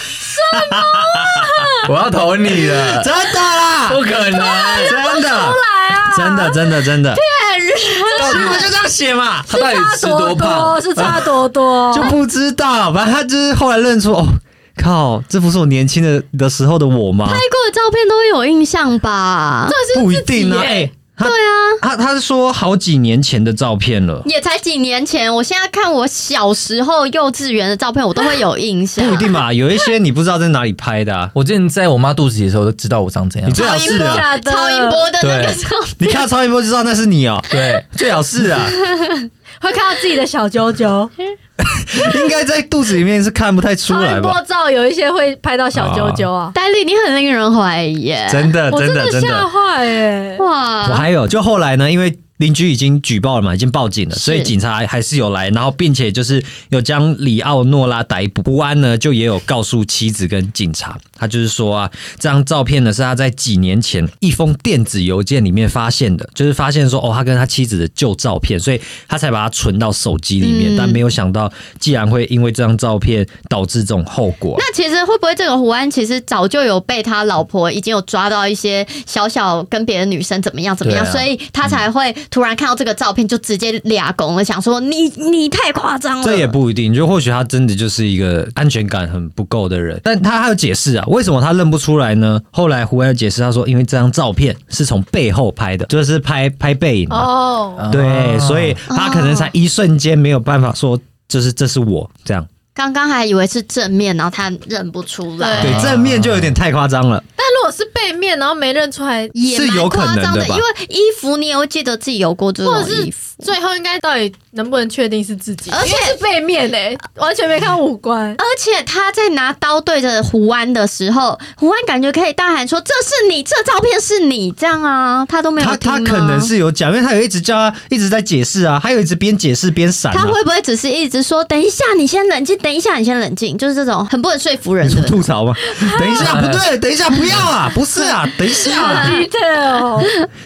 我要投你 了，真的啦，不可能！真的，真的，真的，真的，新闻啊就这样写嘛，他到底差吃多多胖？啊多是差多多就，不知道，反正他就是后来认出哦，靠，这不是我年轻的的时候的我吗？拍过的照片都有印象吧？这不是一自己定啊，耶哎、对啊，他他是说好几年前的照片了。也才几年前，我现在看我小时候幼稚园的照片，我都会有印 象。不一定嘛，有一些你不知道在哪里拍的、啊。我之前在我妈肚子里的时候都知道我长怎样你。最好是啊，假的超音波的那个对照片，你看到超音波就知道那是你哦、对，最好是啊，会看到自己的小啾啾， 应该在肚子里面是看不太出超来音 波吧？照有一些会拍到小啾啾啊，戴笠，你很令人怀疑耶！真的，我真的，的真吓的。坏哎！我哇，还有，就后来呢，因为邻居已经举报了嘛，已经报警了，是所以警察还是有来，然后并且就是有将里奥诺拉逮捕。不安呢，就也有告诉妻子跟警察，他就是说啊，这张照片呢是他在几年前一封电子邮件里面发现的，就是发现说哦，他跟他妻子的旧照片，所以他才把它存到手机里嗯面，但没有想到既然会因为这张照片导致这种后果啊、那其实会不会这个胡安其实早就有被他老婆已经有抓到一些小小跟别的女生怎么样怎么样，对啊所以他才会突然看到这个照片就直接俩拱了，想说你你太夸张了。这也不一定，就或许他真的就是一个安全感很不够的人。但他还有解释啊，为什么他认不出来呢？后来胡安有解释，他说因为这张照片是从背后拍的，就是拍拍背影、啊，哦，对，所以他可能才一瞬间没有办法说。就是这是我这样，刚刚还以为是正面，然后他认不出来。对正面就有点太夸张了。但如果是背面，然后没认出来，也蛮是有可能夸的吧张因为衣服你也会记得自己有过这或种者是衣服，最后应该到底能不能确定是自己？而且因为是背面哎，完全没看五官。而且他在拿刀对着胡安的时候，胡安感觉可以大喊说：“这是你，这照片是你。”这样啊，他都没有他听、啊、他可能是有讲，因为他有一直叫他一直在解释啊，他有一直边解释边闪、啊。他会不会只是一直说：“等一下，你先冷静，等一下，你先冷静”，就是这种很不能说服人你说的。吐 槽吗？等一下，不对，等一下，不要啊，不是啊，等一 下啊、 detail，